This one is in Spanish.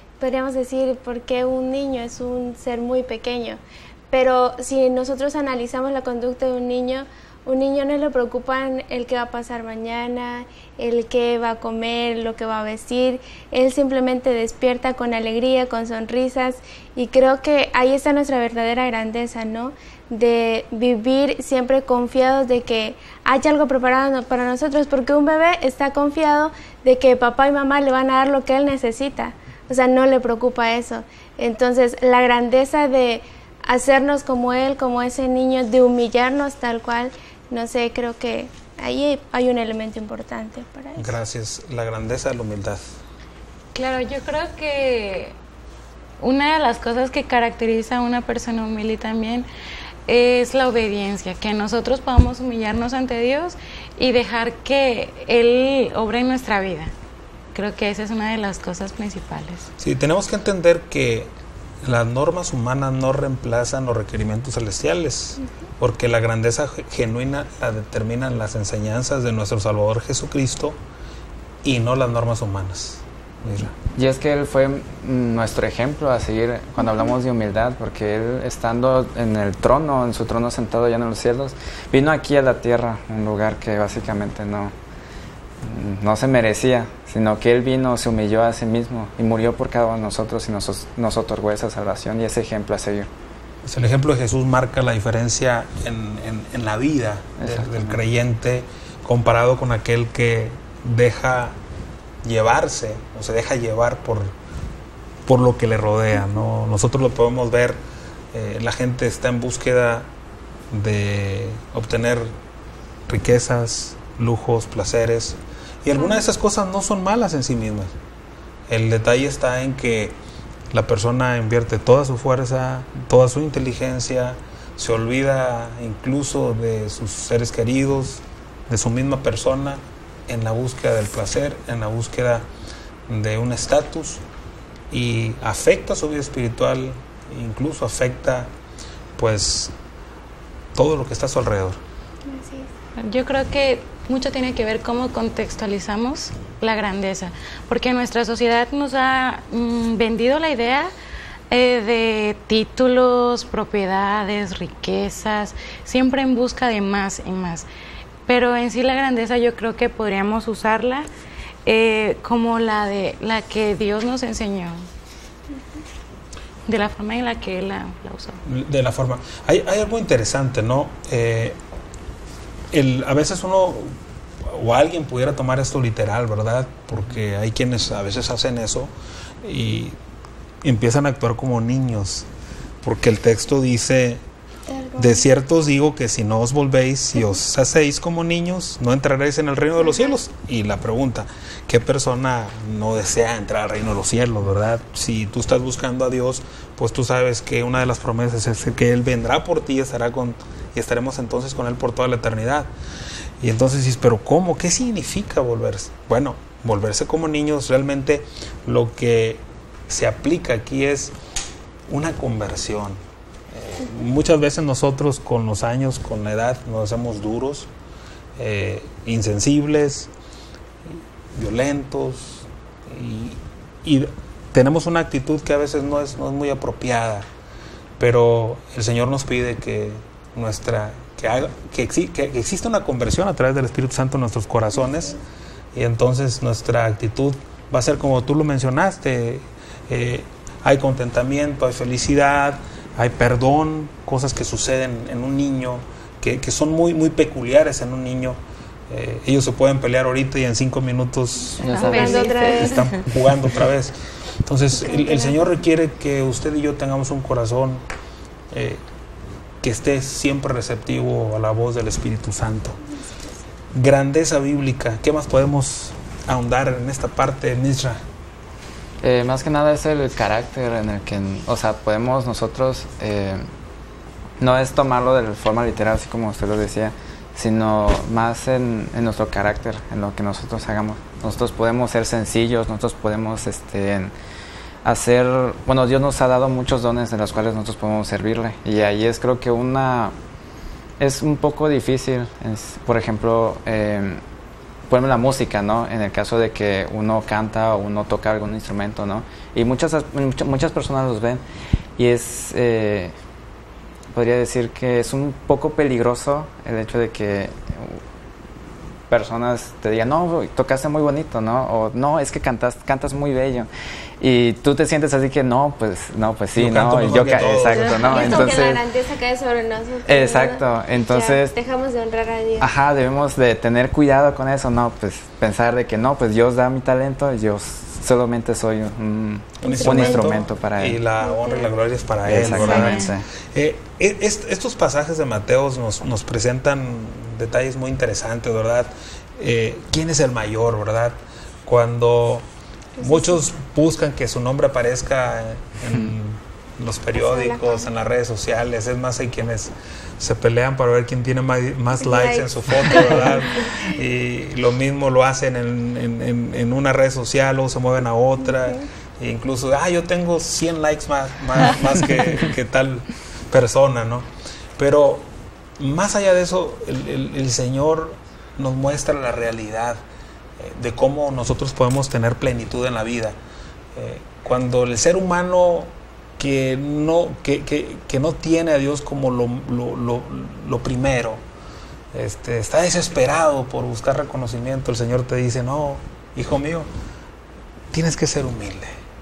Podríamos decir, porque un niño es un ser muy pequeño, pero si nosotros analizamos la conducta de un niño, un niño no le preocupa el que va a pasar mañana, el que va a comer, lo que va a vestir. Él simplemente despierta con alegría, con sonrisas y creo que ahí está nuestra verdadera grandeza, ¿no? De vivir siempre confiados de que hay algo preparado para nosotros, porque un bebé está confiado de que papá y mamá le van a dar lo que él necesita. O sea, no le preocupa eso. Entonces, la grandeza de hacernos como él, como ese niño, de humillarnos tal cual, no sé, creo que ahí hay un elemento importante para eso. Gracias. La grandeza de la humildad. Claro, yo creo que una de las cosas que caracteriza a una persona humilde también es la obediencia, que nosotros podamos humillarnos ante Dios y dejar que Él obre en nuestra vida. Creo que esa es una de las cosas principales. Sí, tenemos que entender que las normas humanas no reemplazan los requerimientos celestiales, porque la grandeza genuina la determinan las enseñanzas de nuestro Salvador Jesucristo y no las normas humanas. Y es que Él fue nuestro ejemplo a seguir cuando hablamos de humildad, porque Él estando en el trono, en su trono sentado allá en los cielos, vino aquí a la tierra, un lugar que básicamente no, no se merecía, sino que Él vino, se humilló a sí mismo y murió por cada uno de nosotros y nos, nos otorgó esa salvación y ese ejemplo a seguir. Pues el ejemplo de Jesús marca la diferencia en, en, la vida del creyente comparado con aquel que deja llevarse o se deja llevar por, por lo que le rodea. ¿no? Nosotros lo podemos ver, eh, la gente está en búsqueda de obtener riquezas, lujos, placeres, y algunas de esas cosas no son malas en sí mismas. El detalle está en que la persona invierte toda su fuerza, toda su inteligencia, se olvida incluso de sus seres queridos, de su misma persona, en la búsqueda del placer, en la búsqueda de un estatus y afecta su vida espiritual, incluso afecta pues todo lo que está a su alrededor. Yo creo que mucho tiene que ver cómo contextualizamos la grandeza, porque nuestra sociedad nos ha mm, vendido la idea eh, de títulos, propiedades, riquezas, siempre en busca de más y más. Pero en sí la grandeza yo creo que podríamos usarla eh, como la de la que Dios nos enseñó. De la forma en la que Él la, usó. De la forma. Hay, hay algo interesante, ¿no? Eh, el, a veces uno o alguien pudiera tomar esto literal, ¿verdad? Porque hay quienes a veces hacen eso y empiezan a actuar como niños. Porque el texto dice, de cierto os digo que si no os volvéis y os hacéis como niños, no entraréis en el reino de los cielos. Y la pregunta, ¿qué persona no desea entrar al reino de los cielos, verdad? Si tú estás buscando a Dios, pues tú sabes que una de las promesas es que Él vendrá por ti y, estará con, y estaremos entonces con Él por toda la eternidad. Y entonces dices, pero ¿cómo? ¿Qué significa volverse? Bueno, volverse como niños, realmente lo que se aplica aquí es una conversión muchas veces nosotros con los años, con la edad, nos hacemos duros, eh, insensibles, violentos y, tenemos una actitud que a veces no es, no es muy apropiada, pero el Señor nos pide que nuestra que, haga, que, que, exista una conversión a través del Espíritu Santo en nuestros corazones y entonces nuestra actitud va a ser como tú lo mencionaste, eh, hay contentamiento, hay felicidad, hay perdón, cosas que suceden en un niño, que, son muy, muy peculiares en un niño. Eh, ellos se pueden pelear ahorita y en cinco minutos están jugando otra vez. Entonces, el, Señor requiere que usted y yo tengamos un corazón eh, que esté siempre receptivo a la voz del Espíritu Santo. Grandeza bíblica. ¿Qué más podemos ahondar en esta parte, Misra? Eh, más que nada es el carácter en el que, o sea, podemos nosotros, eh, no es tomarlo de forma literal, así como usted lo decía, sino más en, nuestro carácter, en lo que nosotros hagamos. Nosotros podemos ser sencillos, nosotros podemos este, hacer, bueno, Dios nos ha dado muchos dones de los cuales nosotros podemos servirle. Y ahí es creo que una, es un poco difícil, por ejemplo, eh, ejemplo, la música, ¿no? En el caso de que uno canta o uno toca algún instrumento, ¿no? Y muchas, muchas personas los ven y es, eh, podría decir que es un poco peligroso el hecho de que personas te digan, no, tocaste muy bonito, ¿no? O no, es que cantas, cantas muy bello. Y tú te sientes así que no, pues no, pues sí, no, yo exacto, ¿no? Entonces la grandeza cae sobre nosotros. Exacto, entonces dejamos de honrar a Dios. Ajá, debemos de tener cuidado con eso, no, pues pensar de que no, pues Dios da mi talento, y yo solamente soy un, instrumento, para él. Y la honra y la gloria es para él. Exactamente. Eh, e, estos pasajes de Mateos nos, nos presentan detalles muy interesantes, ¿verdad? Eh, ¿Quién es el mayor, verdad? Cuando Muchos buscan que su nombre aparezca en los periódicos, en las redes sociales. Es más, hay quienes se pelean para ver quién tiene más, likes en su foto, ¿verdad? y lo mismo lo hacen en, una red social o se mueven a otra. E incluso, ah, yo tengo 100 likes más, más, más que, que, tal persona, ¿no? Pero más allá de eso, el, Señor nos muestra la realidad eh, de cómo nosotros podemos tener plenitud en la vida. Eh, cuando el ser humano que no, que, que, no tiene a Dios como lo, lo, lo, primero, este, está desesperado por buscar reconocimiento, el Señor te dice, no, hijo mío, tienes que ser humilde,